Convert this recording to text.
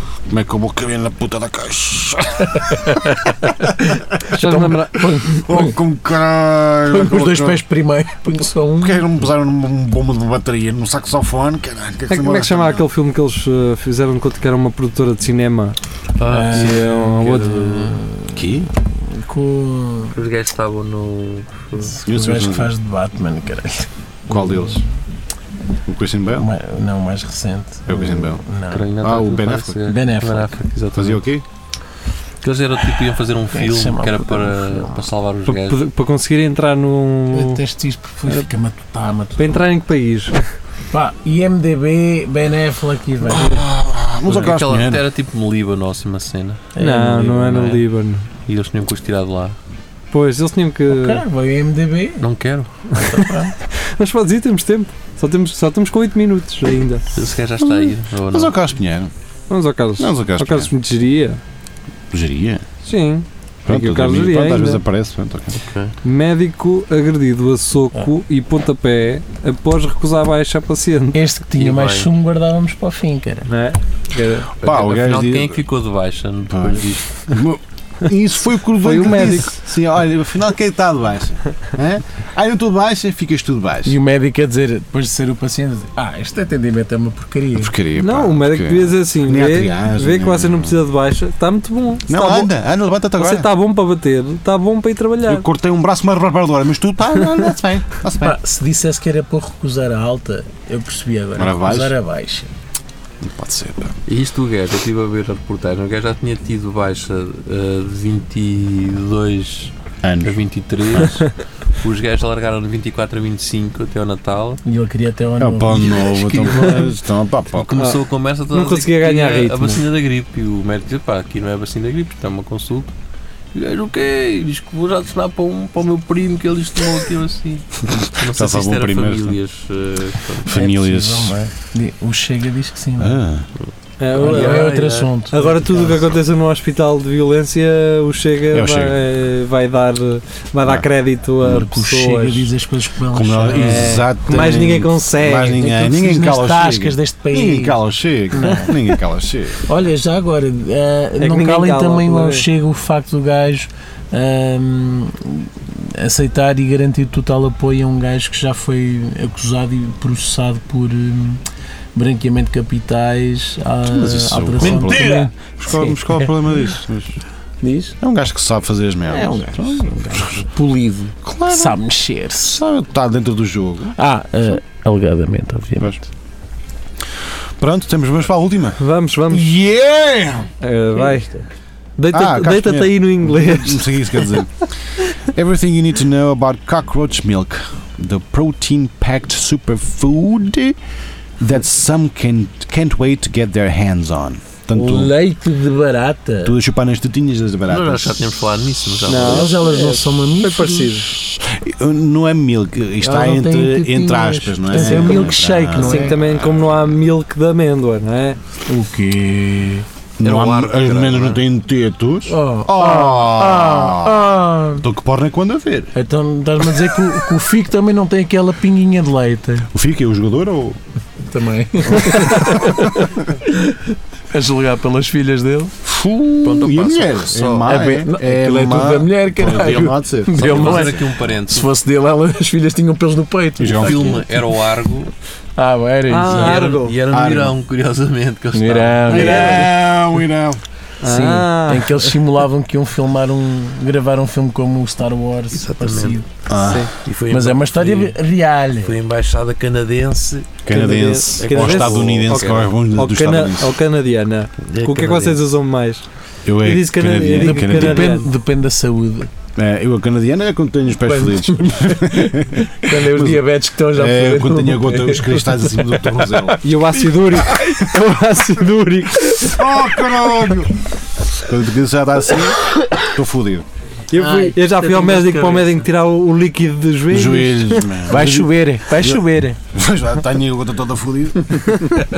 Como é que eu vou caber na puta da caixa? Então, Estás-me a lembrar- Oh, como caralho! Põe como os dois caralho. pés primeiro, põe só um. Porquê é que não me puseram numa bomba de bateria, num saxofone? Caralho, que Como tá é que- como é que se chamava aquele filme que eles eh, fizeram de conta que era uma produtora de cinema? ah, Ah, sim, é um que outro- era- Aqui? Com que Os gajos estavam no. o Isso gajo mesmo. que faz de Batman, caralho. Qual deles? O Christian Bale? Ma- Não, mais recente. É o Christian Bale. Não. Caralho, não Ah, está o tudo Ben para Affleck. é ser. Ben Affleck. exatamente. Fazia o quê? Que eles eram tipo, iam fazer um que se filme chama que era o puta do para, filme? para salvar os Para, gajos. poder- para conseguir entrar no. Teste isto porque Era- fica matutá, matutá. Para entrar em que país? Pá, IMDB, Ben Affleck e vai. Vamos ao Aquela- Carlos Pinheiro. Era tipo no Líbano, assim, uma cena. não, não é no livro. Líbano. E eles tinham que os tirar de lá. Pois, eles tinham que. Caralho, vai o IMDB. Não quero. Mas podes ir, temos tempo. Só temos, só estamos com 8 minutos ainda. Esse gajo já está aí. Ou Vamos não? ao é Carlos Pinheiro. Vamos ao Carlos. Vamos ao ao Carlos Carlos Pinheiro. Meteoria. Geria? Sim. Aqui Pronto, o Carlos Geria. pronto, às vezes ainda. é- aparece. Pronto, ok. Médico agredido a soco e pontapé após recusar baixa a paciente. Este que tinha E mais bem. sumo guardávamos para o fim, cara. Não é? Pá, Ah, o Afinal, gajo diz- quem é que ficou de baixa? Pá. Depois disto? O meu- E isso foi o corredor Foi o que lhe médico. disse. Sim, olha, afinal quem é está de baixa? Hã? Ah, eu estou de baixa, ficas tudo de baixa. E o médico a dizer, depois de ser o paciente, dizer, ah, este atendimento é uma porcaria. Porcaria, pá, Não, o médico porque- devia dizer assim: Nem há vê, triagem, vê que nem- você não precisa de baixa, está muito bom. Se Não, tá bom- anda, anda, levanta-te agora. Você está bom para bater, está bom para ir trabalhar. Eu cortei um braço com uma rebarbadora, mas tu tá, está, está-se bem, está-se bem. Pá, se dissesse que era para recusar a alta, eu percebi agora. Ora, vais. recusar a baixa. Não pode ser, pá. E isto o gajo, eu estive a ver a reportagem, o gajo já tinha tido baixa eh, de 22 a Anos. 23, os gajos largaram de 24 a 25 até ao Natal. E ele queria até um o É o ano pão novo. novo, então, pá, então, pá, pá. Começou a conversa toda Ah, não a dizer conseguia que ganhar tinha ritmo. A vacina da gripe. E o médico diz: pá, aqui não é a vacina da gripe, isto é uma consulta. E o gajo, ok, diz que vou já telefonar para, um, para o meu primo que eles tomou aquilo assim. Não sei se Estava isto bom era primeiro, famílias. eh, pronto. Famílias. É possível, não é? O Chega diz que sim. não é? Ah, É, Olha, Olha, agora- é outro olha. assunto. agora, tudo o que aconteça no hospital de violência, o Chega, É o vai, vai dar, vai dar Ah. crédito a Porque o Chega pessoas diz as coisas como elas como são. ela- É, exatamente. que mais ninguém consegue. Mais ninguém, Aquilo que se ninguém diz nas cala o tascas chega. deste país. Ninguém cala o chega. Ninguém cala o chega. Olha, já agora, eh, É que não ninguém calem cala, também tudo ao bem. chega o facto do gajo ahm, aceitar e garantir total apoio a um gajo que já foi acusado e processado por hum, branqueamento de capitais à, Mas isso à é um operação problema. Mentira! Mas qual, mas qual é o problema disto? Mas Diz? É um gajo que sabe fazer as merdas. É um gajo, um gajo polido, Claro. sabe mexer-se. Sabe, está dentro do jogo. Ah, eh, alegadamente, obviamente. Pronto, temos mais para a última. Vamos, vamos. Yeah! Eh, vai. Ah, Deita-te cá deita-te escolher. aí no inglês. Não sei o que isso quer dizer. Everything you need to know about cockroach milk, the protein-packed superfood that some can, can't wait to get their hands on. Então. Portanto, Leite de barata. tu a chupar nas tetinhas das baratas. Nós já tínhamos falado nisso, mas já Não. Mas elas não É, são mamíferos. foi parecido. Não é milk, isto Elas está não têm entre, tetinhas. entre aspas, não é? Portanto, é um milkshake, não Assim é? que também, como não há milk de amêndoa, não é? O quê? Não Era o há, ar, as meninas caralho. não têm tetos. é? Oh, Oh! Ah, Estou que porno é quando a ver. Então estás-me a dizer que o, que o Fico também não tem aquela pinguinha de leite. O Fico é o jogador ou. Também. a julgar pelas filhas dele. Fu, Pronto, e a passa. mulher? É Só- má, É bem- não, aquilo é má. tudo da mulher, Pois, caralho. ele há de ser. Só Dele para não é. fazer aqui um Se parênteses. fosse dele, ela, as filhas tinham pelos no peito. E já O um filme era o Argo Ah, bom, era isso. Ah, e era, Argo. e era no Argo. Irão, curiosamente. Que eles No estavam. Irão. Irão, Irão. Sim, Ah. em que eles simulavam que iam filmar um. gravar um filme como o Star Wars. Exatamente. parecido. Ah, Sim. E foi Mas é uma história Foi, real. foi a embaixada canadense. Canadense. Canadense. Ou estadunidense, Ok. qual é o bom Ou, dos cana- Estados ou Unidos? canadiana. Com o que é que vocês usam mais? Eu é eu disse cana- eu canadiano, digo cana- canadiano. Depende, depende da saúde. É, Eu a canadiana é quando tenho os pés Bem, fodidos. Quando é os Mas- diabetes que estão já a É foder. quando tenho a gota, os cristais acima do tornozelo. E o ácido úrico? o ácido úrico. Oh, caralho! Quando aquilo já dá assim, estou fodido. Eu, fui- Ai, eu já fui ao tadinho das médico para o cabeças. médico tirar o, o líquido dos joelhos. Joelhos, mano. Vai chover, vai chover. Pois já tenho a gota toda fodida. Uma